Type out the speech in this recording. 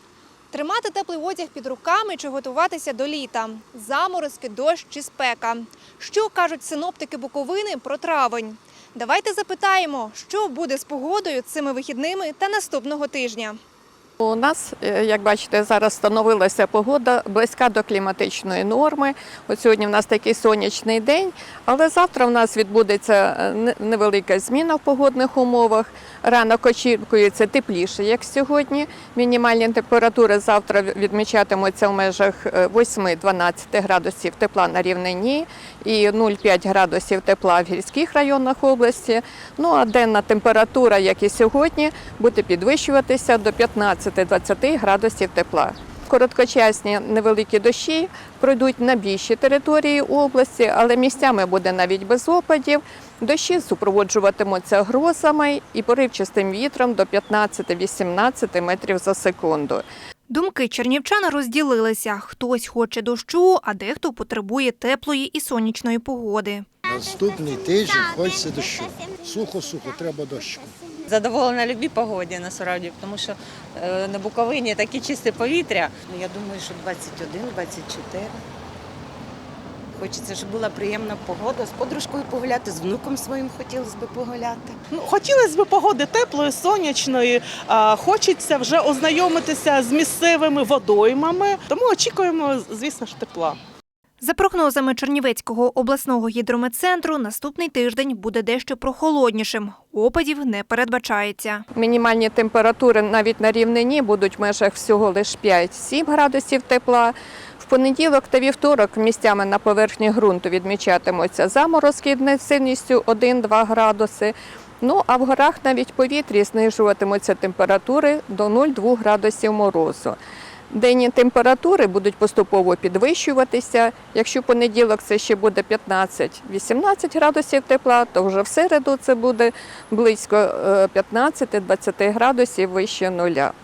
Тримати теплий одяг під руками чи готуватися до літа. Заморозки, дощ чи спека. Що кажуть синоптики Буковини про травень? Давайте запитаємо, що буде з погодою цими вихідними та наступного тижня. У нас, е, як бачите, зараз встановилася погода близька до кліматичної норми. От сьогодні в нас такий сонячний день, але завтра в нас відбудеться е, невелика зміна в погодних умовах. Ранок очікується тепліше, як сьогодні. Мінімальні температури завтра відмічатимуться в межах е, 8-12 градусів тепла на рівнині і 0,5 градусів тепла в гірських районах області. Ну а денна температура, як і сьогодні, буде підвищуватися до 15-20 градусів тепла. Короткочасні невеликі дощі пройдуть на більшій території області, але місцями буде навіть без опадів. Дощі супроводжуватимуться грозами і поривчастим вітром до 15-18 метрів за секунду. Думки чернівчан розділилися. Хтось хоче дощу, а дехто потребує теплої і сонячної погоди. Наступний тиждень хочеться дощу. Сухо-сухо, треба дощику. Задоволена любій погоді насправді, тому що е, на Буковині таке чисте повітря. Ну, Я думаю, що 21, 24. Хочеться, щоб була приємна погода. З подружкою погуляти, з внуком своїм хотілося б погуляти. Ну, хотілося б погоди теплої, сонячної. А, Хочеться вже ознайомитися з місцевими водоймами, тому очікуємо, звісно ж, тепла. За прогнозами Чернівецького обласного гідрометцентру, наступний тиждень буде дещо прохолоднішим. Опадів не передбачається. Мінімальні температури навіть на рівнині будуть в межах всього лише 5-7 градусів тепла. В понеділок та вівторок місцями на поверхні ґрунту відмічатимуться заморозки інтенсивністю 1-2 градуси. Ну а в горах навіть повітрі знижуватимуться температури до 0,2 градусів морозу. Денні температури будуть поступово підвищуватися. Якщо понеділок це ще буде 15-18 градусів тепла, то вже в середу це буде близько е, 15-20 градусів вище нуля.